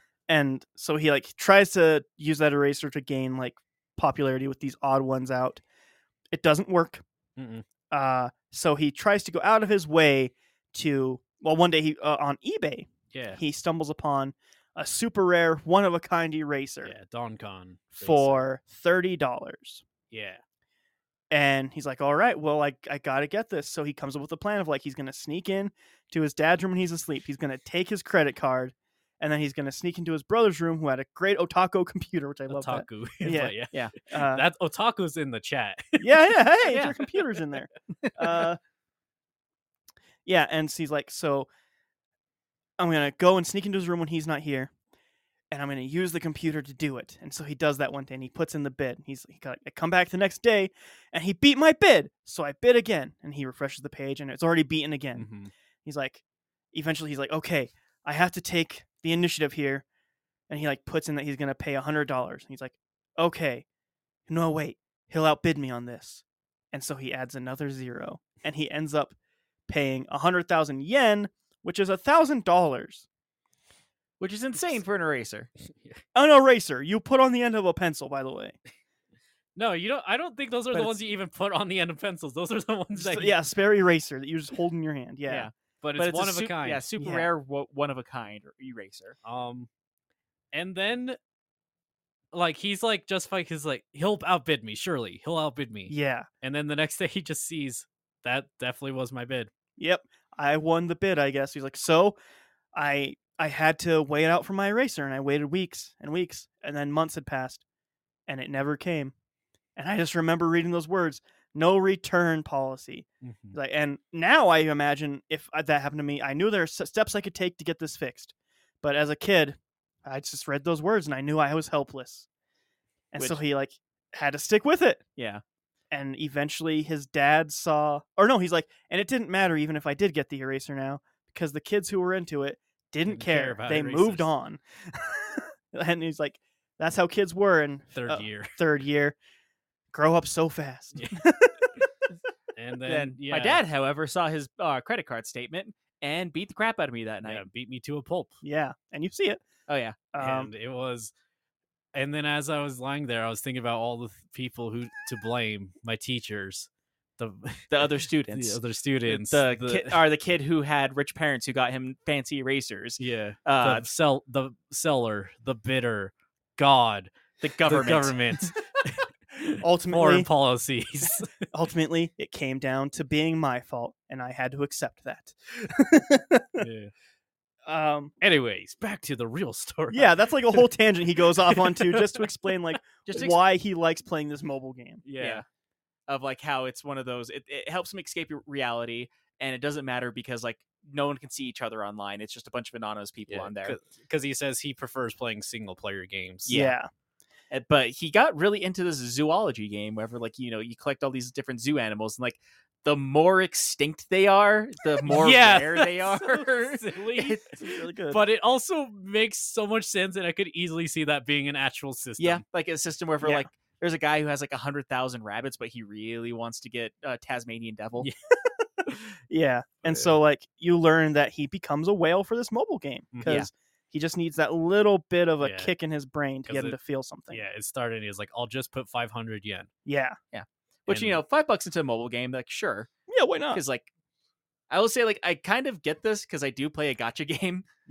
And so he like tries to use that eraser to gain like popularity with these odd ones out. It doesn't work. Mm-mm. Uh so he tries to go out of his way to well one day he uh, on eBay Yeah. he stumbles upon a super rare one of a kind eraser Yeah. Don Con. for $30. Yeah. And he's like, all right, well, I, I got to get this. So he comes up with a plan of like, he's going to sneak in to his dad's room when he's asleep. He's going to take his credit card and then he's going to sneak into his brother's room who had a great Otako computer, which I love. That. Otaku. Yeah. yeah. Uh, That Otaku's in the chat. yeah, yeah, hey, Yeah. your computer's in there. Uh, yeah, and so he's like, so I'm gonna go and sneak into his room when he's not here, and I'm gonna use the computer to do it. And so he does that one day, and he puts in the bid. And he's like, I come back the next day, and he beat my bid, so I bid again, and he refreshes the page, and it's already beaten again. Mhm. He's like, eventually, he's like, okay, I have to take the initiative here. And he like puts in that he's going to pay a $100. And he's like, okay, no, wait, he'll outbid me on this. And so he adds another zero and he ends up paying a 100,000 yen, which is a $1,000. Which is insane for an eraser. An eraser Oh, you put on the end of a pencil, by the way. No, you don't. I don't think those are But the it's- ones you even put on the end of pencils. Those are the ones Just that. a- you- yeah, a spare eraser that you just hold in your hand. Yeah. Yeah. But it's, but one of su- a kind. Yeah, super Yeah. er, rare, wo- one of a kind eraser. Um, and then Um, like he's like justified because like he'll outbid me, surely he'll outbid me. Yeah. And then the next day he just sees that definitely was my bid. Yep. I won the bid, I guess. He's like, so I I had to wait out for my eraser and I waited weeks and weeks and then months had passed and it never came. And I just remember reading those words, no return policy. Mm-hmm. Like, and now I imagine if I- that happened to me, I knew there are s- steps I could take to get this fixed. But as a kid, I just read those words and I knew I was helpless. And so Which- he like had to stick with it. Yeah. And eventually his dad saw, or no, he's like, and it didn't matter even if I did get the eraser now because the kids who were into it didn't, Didn't care care. about they moved erasers. on. and he's like, that's how kids were in Third Oh. Uh, year. third year. Grow up so fast. Yeah. And then, Then yeah, my dad, however, saw his uh, credit card statement and beat the crap out of me that night. yeah, beat me to a pulp. Yeah. And you see it. Oh yeah. Um, and it was and then as i was lying there i was thinking about all the th- people who to blame my teachers the The other the students. other students the, uh, the- kid are the kid who had rich parents who got him fancy erasers. yeah Uh, the sell the seller the bidder god the government. the government ultimately, foreign policies ultimately it came down to being my fault and i had to accept that Yeah. um anyways back to the real story yeah that's like a whole tangent he goes off onto just to explain like Just to why he likes playing this mobile game yeah, of like how it's one of those it, it helps them escape your reality and it doesn't matter because like no one can see each other online it's just a bunch of anonymous people on there because he says he prefers playing single player games yeah Uh, but he got really into this zoology game wherever like you know you collect all these different zoo animals and like the more extinct they are the more yeah, rare they are that's so silly. It's really good. But it also makes so much sense, and I could easily see that being an actual system. yeah like a system where for Yeah. like there's a guy who has like a hundred thousand rabbits but he really wants to get a tasmanian devil Yeah. yeah and Yeah. so like you learn that he becomes a whale for this mobile game Mhm. because Yeah. he just needs that little bit of a Yeah. kick in his brain to 'Cause get him it- to feel something yeah. It started. He's like, I'll just put five hundred yen. yeah which you know And- five bucks into a mobile game like sure yeah why not because like I will say like I kind of get this because I do play a gotcha game,